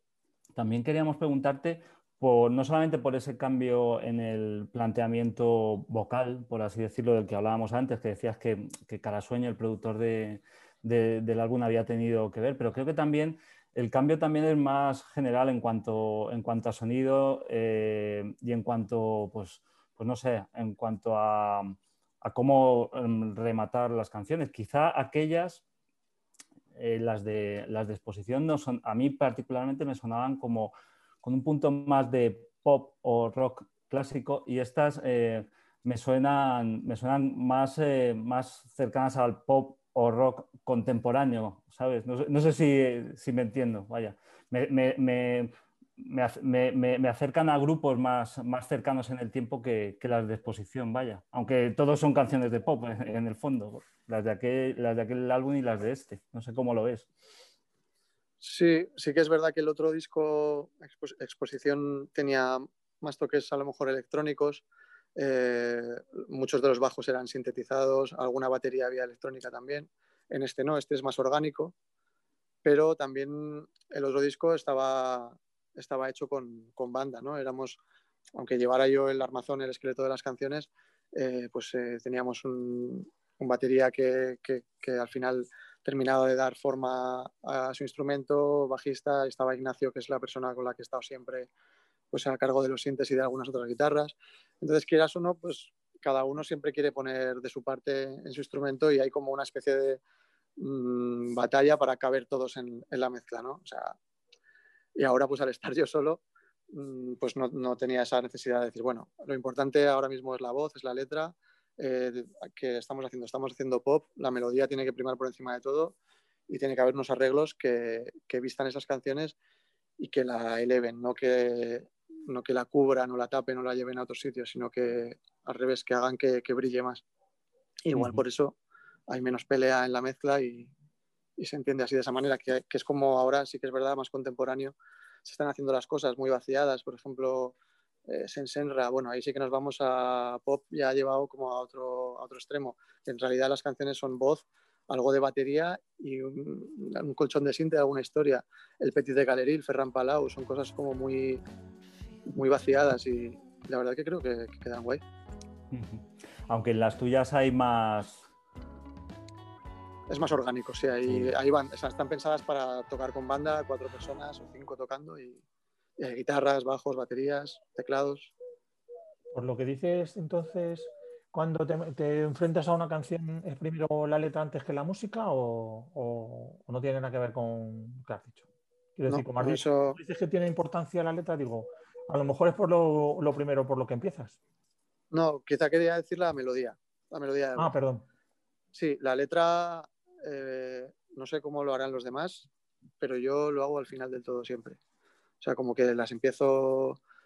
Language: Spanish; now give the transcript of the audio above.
también queríamos preguntarte, por, no solamente por ese cambio en el planteamiento vocal, por así decirlo, del que hablábamos antes, que decías que, que Carasueño, el productor de- de- del álbum, había tenido que ver, pero creo que también el cambio también es más general en cuanto, en cuanto a sonido eh, y en cuanto, pues, pues no sé, en cuanto a cómo em, rematar las canciones. Quizá aquellas, eh, las, de, las de exposición, no son, a mí particularmente me sonaban como con un punto más de pop o rock clásico y estas eh, me, suenan, me suenan más, eh, más cercanas al pop o rock contemporáneo, ¿sabes? No, sé- si, si me entiendo, vaya. Me me- me- acercan a grupos más, más cercanos en el tiempo que, que las de exposición, vaya. Aunque todos son canciones de pop en, el fondo, las de, aquel, álbum y las de este. No sé cómo lo ves. Sí, sí que es verdad que el otro disco, Expo- Exposición, tenía más toques a lo mejor electrónicos. eh, muchos de los bajos eran sintetizados, alguna batería había electrónica también. En este no, este es más orgánico. Pero también el otro disco estaba, estaba hecho con, con banda, ¿no? Éramos, aunque llevara yo el armazón, el esqueleto de las canciones, eh, pues eh, teníamos un, un batería que, que- al final terminado de dar forma a su instrumento, bajista, estaba Ignacio, que es la persona con la que he estado siempre pues a cargo de los sintes y de algunas otras guitarras. Entonces, quieras o no, pues cada uno siempre quiere poner de su parte en su instrumento y hay como una especie de mm, batalla para caber todos en, en la mezcla, ¿no? O sea, y ahora pues al estar yo solo, mm, pues no, no tenía esa necesidad de decir, bueno, lo importante ahora mismo es la voz, es la letra, eh, que estamos haciendo, estamos haciendo pop, la melodía tiene que primar por encima de todo y tiene que haber unos arreglos que, que vistan esas canciones y que la eleven, no que, no que la cubran o la tapen o la lleven a otros sitios, sino que al revés, que hagan que, que brille más. Igual por eso hay menos pelea en la mezcla y, y se entiende así de esa manera, que, que es como ahora sí que es verdad, más contemporáneo, se están haciendo las cosas muy vaciadas, por ejemplo, eh, Sensenra, bueno, ahí sí que nos vamos a pop ya llevado como a otro, a otro extremo. En realidad las canciones son voz, algo de batería y un, un colchón de sinte, alguna historia. El Petit de Galerie, el Ferran Palau, son cosas como muy, muy vaciadas y la verdad que creo que, que quedan guay. Aunque en las tuyas hay más... Es más orgánico, sí, ahí, Sí. ahí van, o sea, están pensadas para tocar con banda, cuatro personas o cinco tocando y, y hay guitarras, bajos, baterías, teclados. Por lo que dices, entonces, cuando te, te enfrentas a una canción, ¿es primero la letra antes que la música o, o- o no tiene nada que ver con lo que has dicho? Quiero No, decir, como has eso- dices que tiene importancia la letra, digo, a lo mejor es por lo, lo primero por lo que empiezas. No, quizá quería decir la melodía. La melodía de Ah, perdón. Sí, la letra eh, no sé cómo lo harán los demás, pero yo lo hago al final del todo siempre. O sea, como que las empiezo